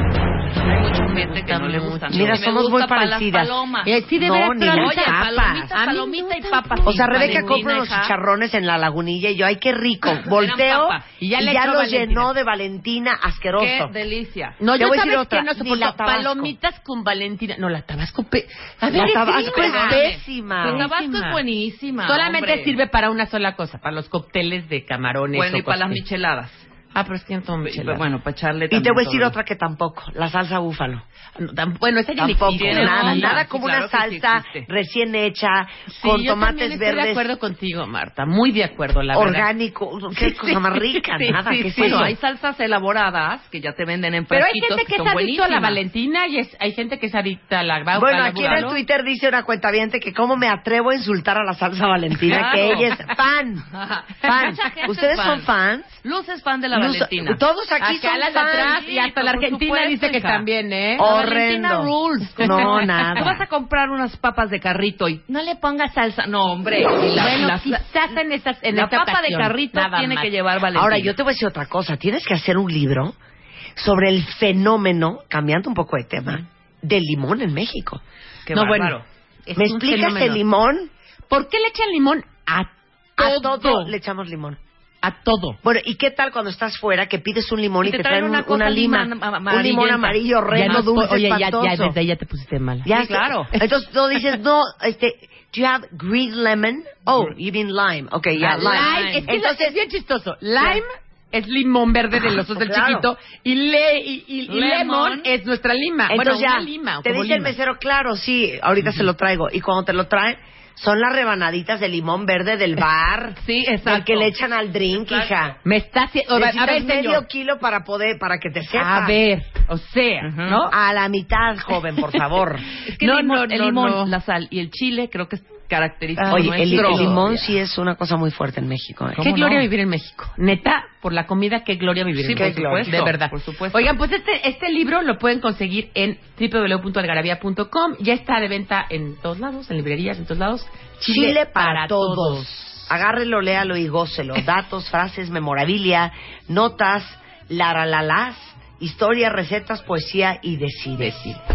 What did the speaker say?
Hay mucha gente que no le gusta. Mira, somos muy parecidas. Las palomas. Eh, sí, de No, veras, ni pero a mí las me- papas. palomitas, A mí me palomita y gustan papas. O sea, sin Rebeca Valentina, compra unos hija. chicharrones en la lagunilla y yo, ay, qué rico. Eran Volteo papas. y Y ya, ya le echó lo Valentina. llenó de Valentina asqueroso. Qué delicia. No, Te yo voy a sabes decir otra, que no ni soporto la Tabasco. palomitas con Valentina. No, la Tabasco... pe- A ver, La es Tabasco es libre. pésima. La Tabasco Buenísima. es buenísima. Solamente hombre. sirve para una sola cosa, para los cócteles de camarones. Bueno, o y para las cosas así. micheladas. Ah, pero es que no tomo Y, micheladas. Bueno, para echarle Y te también voy a decir todo. otra que tampoco, la salsa búfalo. No, tam- bueno, esa yo ni Tampoco, quiero. nada, onda. nada Sí, como claro una que sí salsa existe. recién hecha, Sí, con yo también tomates estoy de acuerdo verdes, contigo, Marta. Muy de acuerdo, la verdad. orgánico, qué cosa más rica, sí, nada, sí, que sí. Bueno, Eso. hay salsas elaboradas que ya te venden en Pero hay frasquitos gente que es son adicta a la buenísimas. Valentina y es- hay gente que es adicta a la Bauca, Bueno, a la aquí en el Búfalo. Twitter dice una cuenta que cómo me atrevo a insultar a la salsa Valentina, Claro. que ella es fan, fan. Mucha gente es ¿Ustedes fan. son fans? Luz es fan de la Luz- Valentina. Todos aquí Acá son las de fans. atrás y hasta la por Argentina supuesto, dice que hija. también, ¿eh? Oh. La Horrendo. Valentina rules. No, nada. Tú vas a comprar unas papas de carrito y no le pongas salsa. No, hombre. La, bueno, la- quizás en, esas, en la esta papa de ocasión, carrito nada tiene más. que llevar Valentina. Ahora, yo te voy a decir otra cosa. Tienes que hacer un libro sobre el fenómeno, cambiando un poco de tema, del limón en México. Qué no, bárbaro. bueno. es ¿Me un explicas el fenómeno. limón? ¿Por qué le echan limón a A todo? todo le echamos limón. A todo. Bueno, ¿y qué tal cuando estás fuera que pides un limón y, te traen, un- una, cosa lima? lima un limón amarillo, amarillenta. Ya reno, nos po- dulce, Oye, ya, espantoso. ya desde ahí ya te pusiste mala. Ya Sí, sé. claro. Entonces tú dices, no, este, do you have green lemon? Oh, you mean lime. Okay, yeah, Ah, lime. Es que Entonces- Entonces, es bien chistoso. Lime es limón verde de los ojos del Claro. chiquito y, le, y, y- y Lemon. lemon es nuestra lima. Entonces bueno, ya, una lima. o te como dice el lima. mesero, claro, sí, ahorita se lo traigo. Y cuando te lo traen, son las rebanaditas de limón verde del bar. Sí, El exacto. que le echan al drink, Exacto. hija. Me está haciendo... A Necesitas ver, medio señor. kilo para poder, para que te sepa. A ver, o sea, Ujú. ¿no? A la mitad, joven, por favor. Es que No, el limón, no, el no, limón, no. la sal y el chile creo que es característico Oye, el, nuestro. el limón sí es una cosa muy fuerte en México. ¿eh? Ah, Qué gloria no? vivir en México. Neta, por la comida, qué gloria vivir Sí, en por México. ¿eh? supuesto, de verdad. por supuesto. Oigan, pues este, este libro lo pueden conseguir en www.algarabía.com. Ya está de venta en todos lados, en librerías, en todos lados. Chile, para, todos. Agárrelo, léalo y gócelo. Datos, frases, memorabilia, notas, laralalas, historias, recetas, poesía y decides.